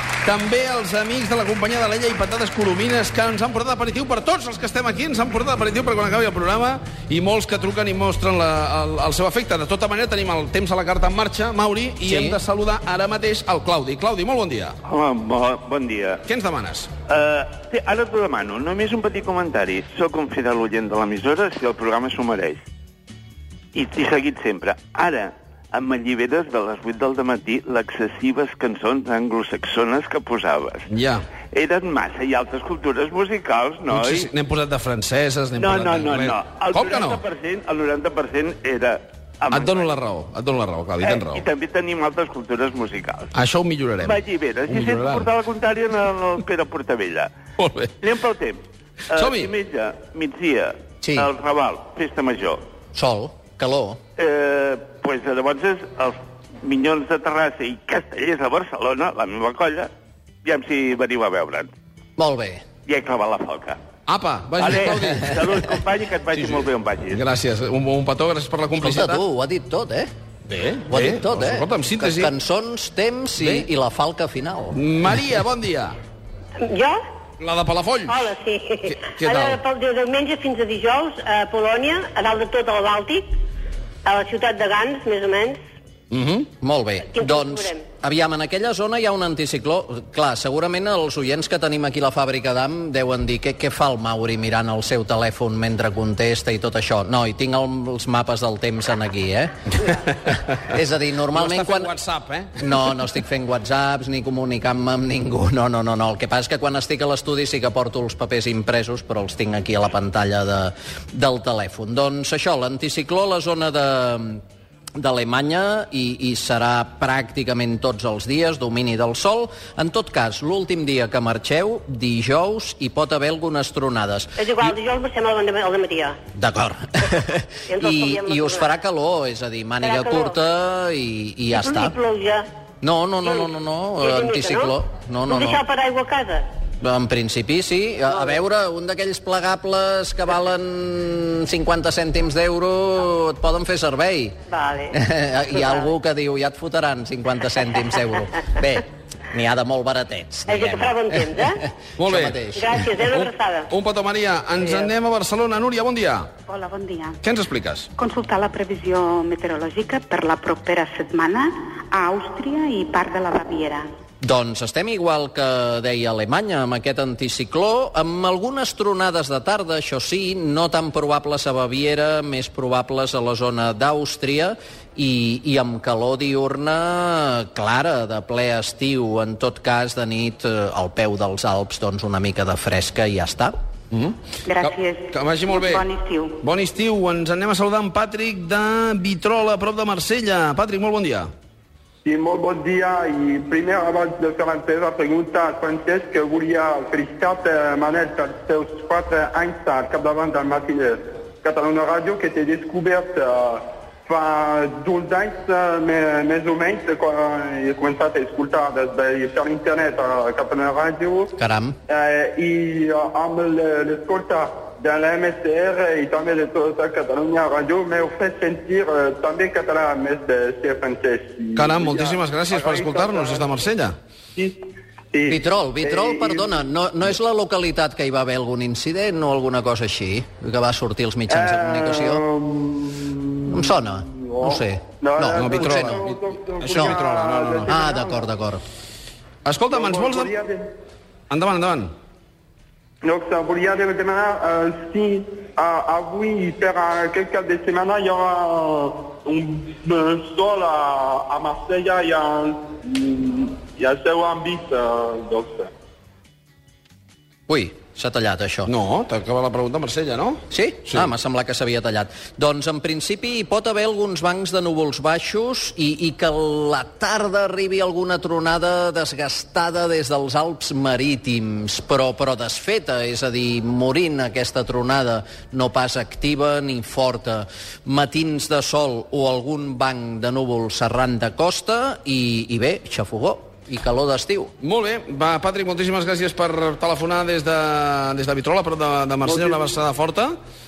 També els amics de la companyia de l'Ella i Patades Colomines que ens han portat aperitiu per tots els que estem aquí, ens han portat aperitiu per quan acabi el programa i molts que truquen i mostren la, el, el seu efecte. De tota manera tenim el temps a la carta en marxa, Mauri, i Sí. hem de saludar ara mateix el Claudi. Claudi, molt bon dia. Home, bo, bon dia. Què ens demanes? Uh, té, ara t'ho demano, només un petit comentari. Sóc un fidel oient de l'emissora si el programa s'ho mereix. I t'he seguit sempre. Ara, em alliberes de les 8 del matí l'excessives cançons anglosaxones que posaves. Ja. Eren massa i altres cultures musicals, No, noi. sí, n'hem posat de franceses, n'hem No, posat no, de... no, no. El Com que no? 90%, el 90% era... Et dono la raó, et dono la raó, Claudi, Eh, tens raó. I també tenim altres cultures musicals. Això ho millorarem. M'alliberes. Ho I sento millorarem. portar la contrària en el Pere Portavella. Molt bé. Anem pel temps. Eh, Som-hi. Diumenge, migdia, Sí. el Raval, festa major. Sol, calor. Eh, pues, llavors, és els Minyons de Terrassa i Castellers de Barcelona, la meva colla, ja si veniu a veure'n. Molt bé. Ja he clavat la falca. Apa, vagi, Vale, Claudi. salut, company, i que et vagi Sí, sí. molt bé on vagis. Gràcies, un, un petó, gràcies per la Escolta, complicitat. tu, ho ha dit tot, eh? Bé, Ho ha bé. dit tot, eh? Escolta, amb síntesi. Can- Cançons, temps i, Bé. Mm. i la falca final. Maria, bon dia. Jo? La de Palafolls. Hola, sí. Què- què Ara, tal? pel de diumenge fins a dijous, a Polònia, a dalt de tot el Bàltic, a la ciutat de Gans, més o menys. Molt bé. Quin temps Doncs, veurem? aviam, en aquella zona hi ha un anticicló. Clar, segurament els oients que tenim aquí a la fàbrica d'AM deuen dir què, què fa el Mauri mirant el seu telèfon mentre contesta i tot això. No, i tinc el, els mapes del temps en aquí, eh? És a dir, normalment... no està fent quan... WhatsApp, eh? No, no estic fent whatsapps ni comunicant-me amb ningú. No, no, no, no. El que passa és que quan estic a l'estudi sí que porto els papers impresos, però els tinc aquí a la pantalla de, del telèfon. Doncs això, l'anticicló a la zona de d'Alemanya i, i serà pràcticament tots els dies domini del sol. En tot cas, l'últim dia que marxeu, dijous, hi pot haver algunes tronades. És igual, dijous marxem al al dematí. ja. D'acord. Ja ens I, el canviem la I us tornada. farà calor, és a dir, màniga calor. curta i, i ja està. I pluja. No, no, no, no, no, no, I és una mica, anticicló. No, no, Puc deixar no. el paraigua a casa? En principi, sí. A, a veure, un d'aquells plegables que valen 50 cèntims d'euro et poden fer servei. Vale. Hi ha algú que diu, ja et fotran 50 cèntims d'euro. Bé, n'hi ha de molt baratets, És que farà bon temps, eh? Molt Això bé. mateix. Gràcies, eh? Una abraçada. Un, un petó, Maria. Ens Adéu. anem a Barcelona. Núria, bon dia. Hola, bon dia. Què ens expliques? Consultar la previsió meteorològica per la propera setmana a Àustria i part de la Baviera. Doncs estem igual que deia Alemanya, amb aquest anticicló, amb algunes tronades de tarda, això sí, no tan probables a Baviera, més probables a la zona d'Àustria, i, i amb calor diurna clara, de ple estiu, en tot cas, de nit, eh, al peu dels Alps, doncs una mica de fresca i ja està. Gràcies. Que, que vagi molt bé. Bon estiu. Bon estiu. Ens anem a saludar en Patrick de Vitrola, a prop de Marsella. Patrick, molt bon dia. Sí, molt bon dia i primer abans de començar la pregunta al Francesc que volia felicitar eh, Manel pels seus 4 anys al capdavant del matí de Catalunya Ràdio que té descobert eh, fa 12 anys eh, me- més o menys quan he començat a escoltar des de per ben, internet euh, a Catalunya Ràdio Caram. eh, i eh, amb l- l'escolta de la MSR i també de tota Catalunya Ràdio m'heu fet sentir eh, també català a més de ser francès. I Caram, volia moltíssimes gràcies per agrair escoltar-nos des tota- de Marsella. Sí, sí. Vitrol, Vitrol, Eh, perdona, no, no és la localitat que hi va haver algun incident o alguna cosa així, que va sortir als mitjans de comunicació? Eh, Em sona? No, ho sé. No, no, no, potser Vitrola. no. Això no Vitrola, no, no, no. Ah, d'acord, d'acord. Escolta'm, ens vols... De... Volia dir- Endavant, endavant. Donc, ça voulait demander euh, si à, à oui, faire euh, quelques de semaines, il y aura euh, un, un sol à, à Marseille, il y a un, il y a 0 bis. Euh, donc, ça. Ui, s'ha tallat, això. No, t'acaba la pregunta, Marsella, no? Sí? Sí. Ah, m'ha semblat que s'havia tallat. Doncs, en principi, hi pot haver alguns bancs de núvols baixos i, i que a la tarda arribi alguna tronada desgastada des dels Alps marítims, però, però desfeta, és a dir, morint aquesta tronada, no pas activa ni forta. Matins de sol o algun banc de núvols serran de costa i, i bé, xafogó. i calor d'estiu. Molt bé, va, Patrick, moltíssimes gràcies per telefonar des de, des de Vitrola, però de, de Marsella, una abraçada forta.